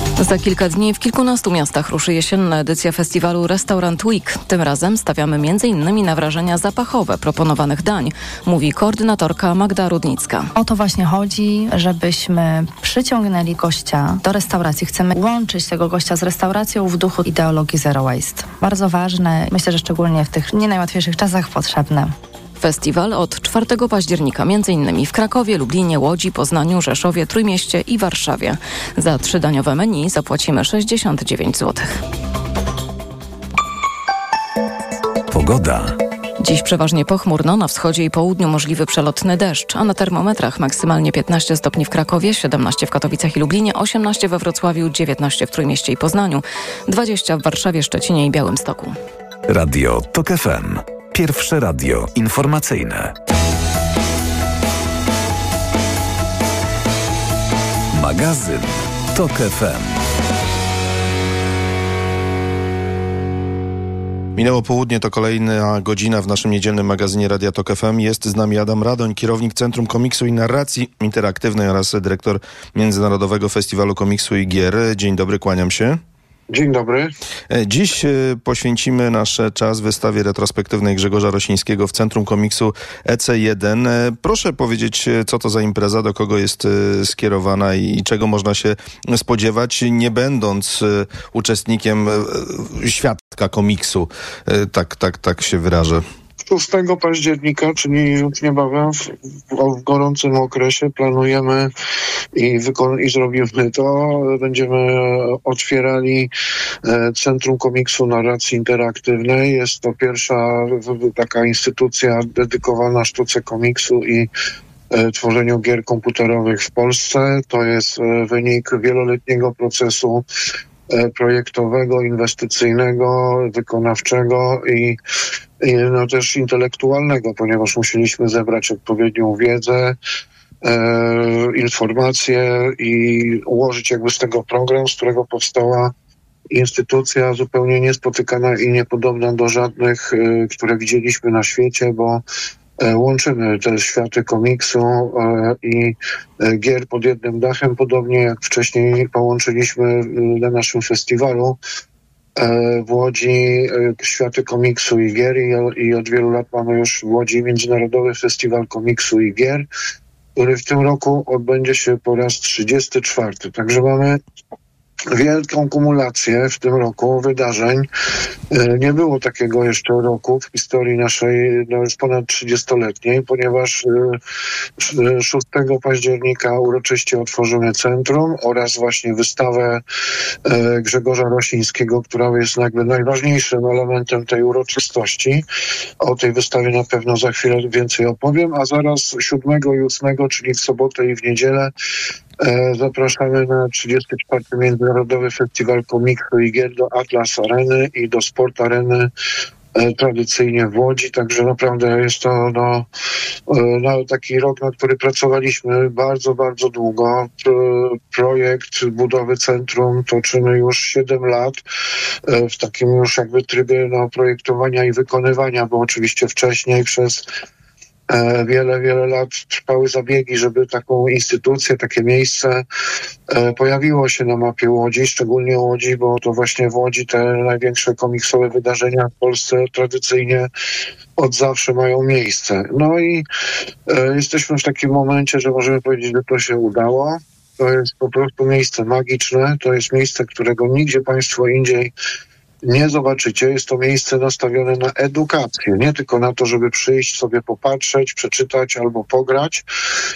Za kilka dni w kilkunastu miastach ruszy jesienna edycja festiwalu Restaurant Week. Tym razem stawiamy m.in. na wrażenia zapachowe proponowanych dań, mówi koordynatorka Magda Rudnicka. O to właśnie chodzi, żebyśmy przyciągnęli gościa do restauracji. Chcemy łączyć tego gościa z restauracją w duchu ideologii Zero Waste. Bardzo ważne, myślę, że szczególnie w tych nie najłatwiejszych czasach potrzebne. Festiwal od 4 października m.in. w Krakowie, Lublinie, Łodzi, Poznaniu, Rzeszowie, Trójmieście i Warszawie. Za trzydaniowe menu zapłacimy 69 zł. Pogoda. Dziś przeważnie pochmurno, na wschodzie i południu możliwy przelotny deszcz, a na termometrach maksymalnie 15 stopni w Krakowie, 17 w Katowicach i Lublinie, 18 we Wrocławiu, 19 w Trójmieście i Poznaniu, 20 w Warszawie, Szczecinie i Białymstoku. Radio TOK FM. Pierwsze radio informacyjne. Magazyn TOK FM. Minęło południe, to kolejna godzina w naszym niedzielnym magazynie Radia Tok FM. Jest z nami Adam Radoń, kierownik Centrum Komiksu i Narracji Interaktywnej oraz dyrektor Międzynarodowego Festiwalu Komiksu i Gier. Dzień dobry, kłaniam się. Dzień dobry. Dziś e, poświęcimy nasz czas wystawie retrospektywnej Grzegorza Rosińskiego w Centrum Komiksu EC1. E, proszę powiedzieć, e, co to za impreza, do kogo jest skierowana i czego można się spodziewać, nie będąc uczestnikiem świadka komiksu. Tak, tak, tak się wyrażę. 6 października, czyli już niebawem, w, w gorącym okresie planujemy i, i zrobimy to. Będziemy otwierali e, Centrum Komiksu Narracji Interaktywnej. Jest to pierwsza taka instytucja dedykowana sztuce komiksu i e, tworzeniu gier komputerowych w Polsce. To jest e, wynik wieloletniego procesu projektowego, inwestycyjnego, wykonawczego i no też intelektualnego, ponieważ musieliśmy zebrać odpowiednią wiedzę, e, informacje i ułożyć jakby z tego program, z którego powstała instytucja zupełnie niespotykana i niepodobna do żadnych, e, które widzieliśmy na świecie, bo e, łączymy te światy komiksu e, i e, gier pod jednym dachem, podobnie jak wcześniej połączyliśmy na naszym festiwalu. E, w Łodzi e, światy komiksu i gier i, od wielu lat mamy już w Łodzi Międzynarodowy Festiwal Komiksu i Gier, który w tym roku odbędzie się po raz 34. Także mamy wielką kumulację w tym roku wydarzeń. E, nie było takiego jeszcze roku w historii naszej no już ponad 30-letniej, ponieważ 6 e, października uroczyście otworzymy centrum oraz właśnie wystawę e, Grzegorza Rosińskiego, która jest jakby najważniejszym elementem tej uroczystości. O tej wystawie na pewno za chwilę więcej opowiem, a zaraz 7 i 8, czyli w sobotę i w niedzielę zapraszamy na 34. Międzynarodowy Festiwal Komiksu i Gier do Atlas Areny i do Sport Areny e, tradycyjnie w Łodzi, także naprawdę jest to no, e, no, taki rok, na który pracowaliśmy bardzo, bardzo długo. Projekt budowy centrum toczymy już 7 lat w takim już jakby trybie no, projektowania i wykonywania, bo oczywiście wcześniej przez E, wiele, wiele lat trwały zabiegi, żeby taką instytucję, takie miejsce e, pojawiło się na mapie Łodzi, szczególnie Łodzi, bo to właśnie w Łodzi te największe komiksowe wydarzenia w Polsce tradycyjnie od zawsze mają miejsce. No i e, jesteśmy w takim momencie, że możemy powiedzieć, że to się udało. To jest po prostu miejsce magiczne, to jest miejsce, którego nigdzie państwo indziej nie zobaczycie. Jest to miejsce nastawione na edukację, nie tylko na to, żeby przyjść sobie popatrzeć, przeczytać albo pograć.